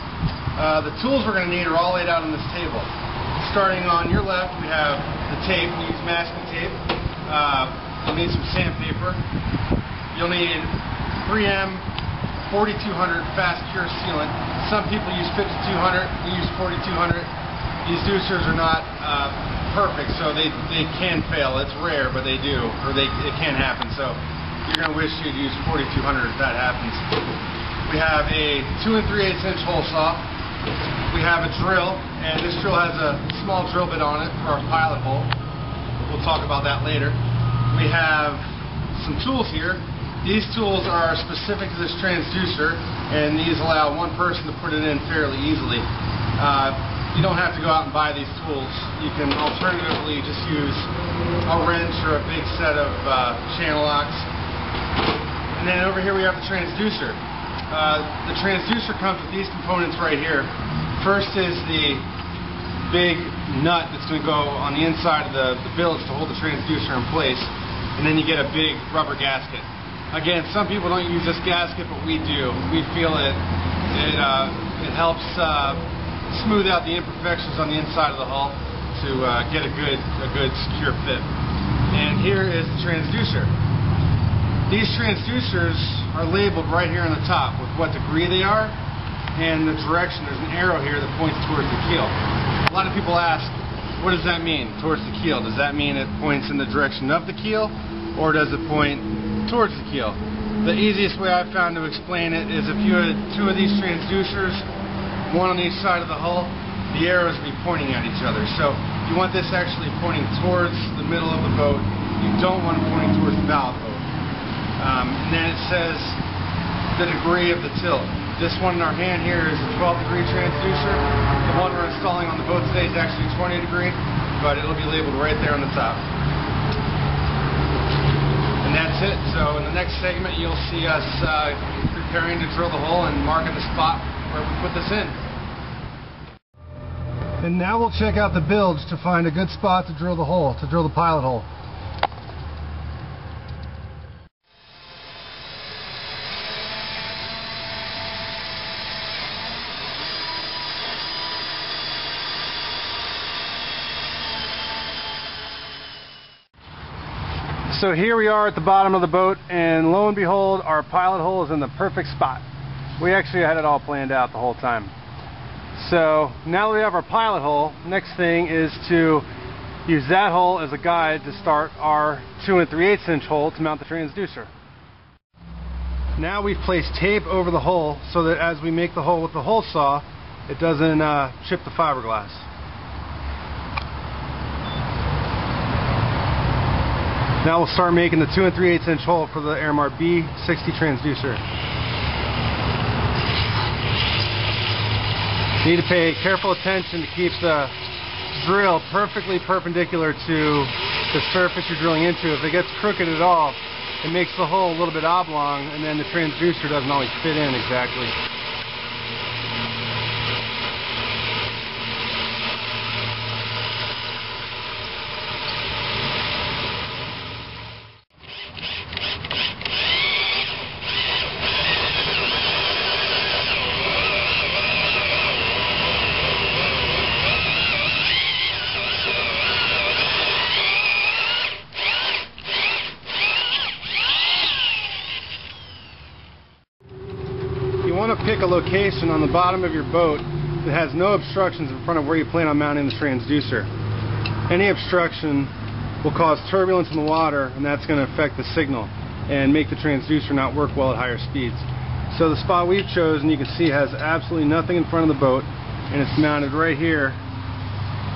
Uh, the tools we're going to need are all laid out on this table. Starting on your left we have the tape, we use masking tape. Uh, you'll need some sandpaper. You'll need 3M 4200 fast cure sealant. Some people use 5200, we use 4200. These ducers are not uh, perfect, so they, they can fail. It's rare, but they do, or they it can happen. So you're going to wish you'd use 4200 if that happens. We have a 2 and 3 8 inch hole saw. We have a drill, and this drill has a small drill bit on it for our pilot hole. We'll talk about that later. We have some tools here. These tools are specific to this transducer, and these allow one person to put it in fairly easily. Uh, you don't have to go out and buy these tools. You can alternatively just use a wrench or a big set of uh, channel locks. And then over here we have the transducer. Uh, the transducer comes with these components right here. First is the big nut that's going to go on the inside of the, the bilge to hold the transducer in place. And then you get a big rubber gasket. Again, some people don't use this gasket, but we do. We feel it. It, uh, it helps uh, smooth out the imperfections on the inside of the hull to uh, get a good, a good secure fit. And here is the transducer. These transducers are labeled right here on the top with what degree they are and the direction. There's an arrow here that points towards the keel. A lot of people ask, what does that mean, towards the keel? Does that mean it points in the direction of the keel or does it point towards the keel? The easiest way I've found to explain it is if you had two of these transducers one on each side of the hull, the arrows will be pointing at each other. So you want this actually pointing towards the middle of the boat. You don't want it pointing towards the bow of the boat. Um, and then it says the degree of the tilt. This one in our hand here is a 12 degree transducer. The one we're installing on the boat today is actually 20 degree, but it'll be labeled right there on the top. And that's it. So in the next segment, you'll see us uh, preparing to drill the hole and marking the spot where we put this in. And now we'll check out the bilge to find a good spot to drill the hole, to drill the pilot hole. So here we are at the bottom of the boat and lo and behold our pilot hole is in the perfect spot. We actually had it all planned out the whole time. So now that we have our pilot hole, next thing is to use that hole as a guide to start our 2 and 3 8 inch hole to mount the transducer. Now we've placed tape over the hole so that as we make the hole with the hole saw, it doesn't uh, chip the fiberglass. Now we'll start making the 2 and 3 8 inch hole for the Airmar B60 transducer. Need to pay careful attention to keep the drill perfectly perpendicular to the surface you're drilling into. If it gets crooked at all, it makes the hole a little bit oblong and then the transducer doesn't always fit in exactly. Location on the bottom of your boat that has no obstructions in front of where you plan on mounting the transducer. Any obstruction will cause turbulence in the water and that's going to affect the signal and make the transducer not work well at higher speeds. So the spot we've chosen you can see has absolutely nothing in front of the boat and it's mounted right here